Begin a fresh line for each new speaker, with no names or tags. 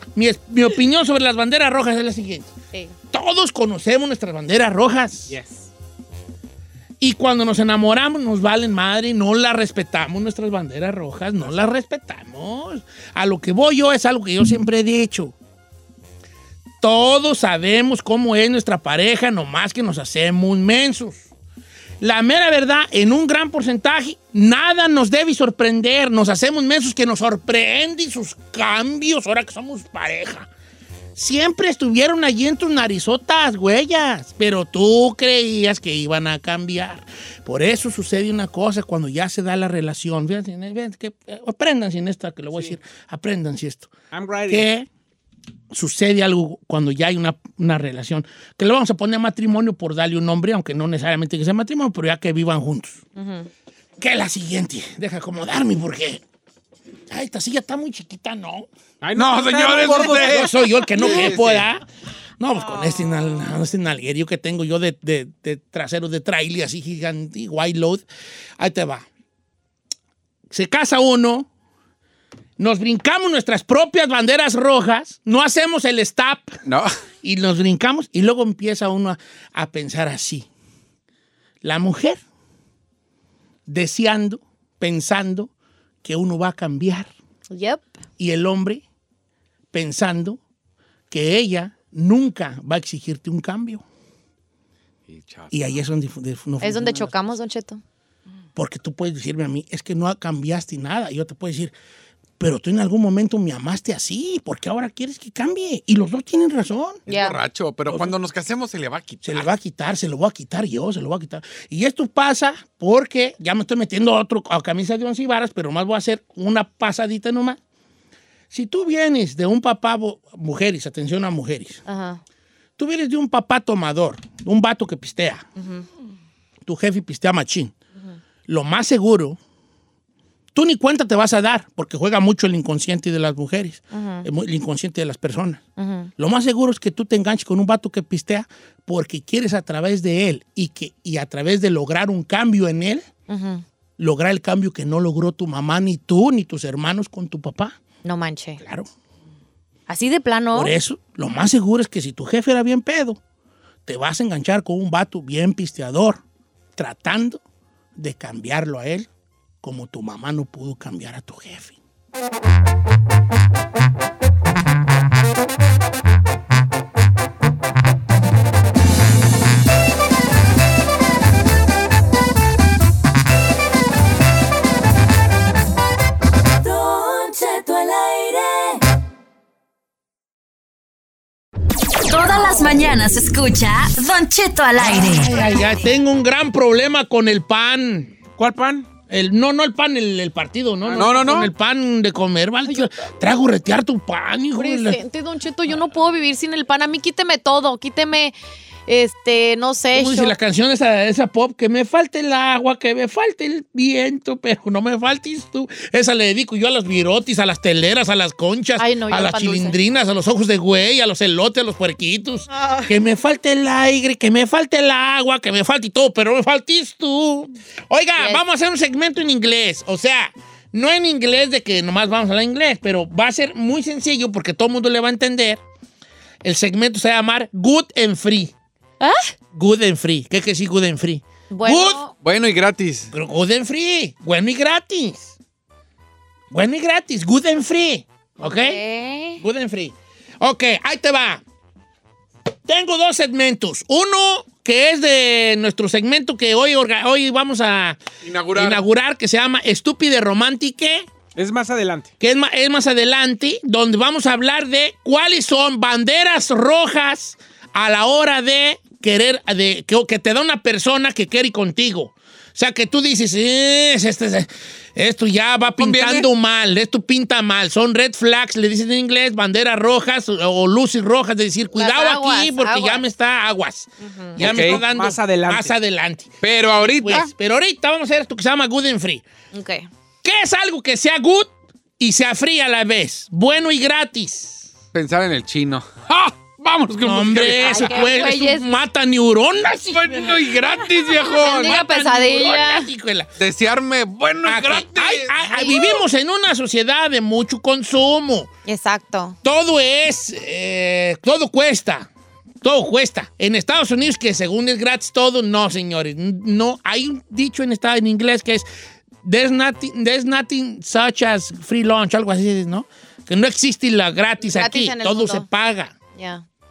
Mi, es- mi opinión sobre las banderas rojas es la siguiente.
Sí.
Todos conocemos nuestras banderas rojas.
Yes.
Y cuando nos enamoramos, nos valen madre, no las respetamos, nuestras banderas rojas, no las respetamos. A lo que voy yo es algo que yo siempre he dicho. Todos sabemos cómo es nuestra pareja, nomás que nos hacemos mensos. La mera verdad, en un gran porcentaje, nada nos debe sorprender. Nos hacemos mensos que nos sorprenden sus cambios ahora que somos pareja. Siempre estuvieron allí en tus narizotas, huellas, pero tú creías que iban a cambiar. Por eso sucede una cosa cuando ya se da la relación. Fíjense, fíjense que, eh, apréndanse en esta que le voy a decir, apréndanse esto.
I'm ready.
Que sucede algo cuando ya hay una, una relación, que le vamos a poner matrimonio por darle un nombre, aunque no necesariamente que sea matrimonio, pero ya que vivan juntos. Que la siguiente, deja acomodarme porque... Ay, esta silla está muy chiquita, ¿no?
Ay,
No, señores,
gordo.
usted.
Yo soy yo el que no
Sí,
que
sí. Ah.
pueda. No, pues con este, nal- este nalguerío que tengo yo de, de- de trasero de trailer así gigante, y wide load. Ahí te va. Se casa uno, nos brincamos nuestras propias banderas rojas, no hacemos el stop
No.
y nos brincamos y luego empieza uno a, a pensar así. La mujer deseando, pensando que uno va a cambiar
Yep.
y el hombre pensando que ella nunca va a exigirte un cambio.
Y chao.
Y ahí es donde, fu- de- no
Es donde
funcionan las-
chocamos, Don Cheto.
Porque tú puedes decirme a mí, es que no cambiaste nada. Y yo te puedo decir, pero tú en algún momento me amaste así, porque ahora quieres que cambie. Y los dos tienen razón.
Es
Ya.
borracho, pero cuando nos casemos se le va a quitar.
Se le va a quitar, se lo voy a quitar yo, se lo voy a quitar. Y esto pasa porque ya me estoy metiendo a otro a camisa de once varas, pero más voy a hacer una pasadita nomás. Si tú vienes de un papá, bo- mujeres, atención a mujeres,
Ajá.
Tú vienes de un papá tomador, de un vato que pistea. Tu jefe pistea machín. Lo más seguro, tú ni cuenta te vas a dar, porque juega mucho el inconsciente de las mujeres, el mu- el inconsciente de las personas. Lo más seguro es que tú te enganches con un vato que pistea porque quieres a través de él y, que, y a través de lograr un cambio en él, lograr el cambio que no logró tu mamá, ni tú, ni tus hermanos con tu papá.
No manche.
Claro.
Así de plano.
Por eso, lo más seguro es que si tu jefe era bien pedo, te vas a enganchar con un vato bien pisteador, tratando de cambiarlo a él como tu mamá no pudo cambiar a tu jefe.
Don Cheto al aire.
Todas las mañanas escucha Don Cheto al aire.
Ay, ay, ay, tengo un gran problema con el pan.
¿Cuál pan?
El, no, no el pan, el, el partido,
Ah,
no,
no, no, no.
Con el pan de comer, ¿vale? Trae a gurretear tu pan, hijo. de la-
Presente, Don Cheto, yo no puedo vivir sin el pan. A mí quíteme todo, quíteme este, no sé.
Como dice la canción esa, esa pop, que me falte el agua, que me falte el viento, pero no me faltes tú. Esa le dedico yo a las virotis, a las teleras, a las conchas,
Ay, no, yo
a las
pan dulce.
chilindrinas, a los ojos de güey, a los elotes, a los puerquitos. Que me falte el aire, que me falte el agua, que me falte todo, pero no me faltes tú. Oiga,
Yes.
vamos a hacer un segmento en inglés, o sea... No en inglés de que nomás vamos a hablar inglés, pero va a ser muy sencillo porque todo el mundo le va a entender. El segmento se va a llamar Good and Free.
¿Ah?
Good and free. ¿Qué que sí, good and free?
Bueno,
Bueno y gratis.
Pero good and free. Bueno y gratis. Bueno y gratis. Good and free. ¿Ok?
¿eh?
Good and free. Ok, ahí te va. Tengo dos segmentos. Uno que es de nuestro segmento que hoy, orga- hoy vamos a
Inaugurar.
inaugurar, que se llama Estúpide Romántica
Es más adelante.
que es ma- es más, adelante, donde vamos a hablar de cuáles son banderas rojas a la hora de querer, de, que, que te da una persona que quiere ir contigo. O sea, que tú dices, "Eh, es- este- es- esto ya va
¿Conviene?
pintando mal, esto pinta mal, son red flags, le dicen en inglés, banderas rojas o, o luces rojas, de decir, cuidado aquí
aguas,
porque ya
aguas.
me está aguas. Ya me
Ok, Ah.
está dando
más adelante.
Más adelante.
Pero ahorita.
Pues, pero ahorita vamos a ver esto que se llama Good and Free.
Ok.
¿Qué es algo que sea good y sea free a la vez? Bueno y gratis.
Pensar en el chino. ¡Ah! ¡Vamos! que
No, hombre, eso,
qué
pues, eso
güeyes.
mata neuronas. hijo de-
Bueno y gratis, viejón.
Bendiga
mata
pesadilla.
neuronas, hijo de la-
Desearme bueno y
Aquí-
gratis.
Ah, ay, ay, ay, vivimos en una sociedad de mucho consumo.
Exacto.
Todo es, eh, todo cuesta. Todo cuesta. En Estados Unidos, que según es gratis todo, no, señores. No, hay un dicho en, esta- en inglés que es, there's nothing, there's nothing such as free lunch, algo así, ¿no? Que no existe la gratis,
Gratis
aquí,
en el
todo
mundo.
se paga.
Ya.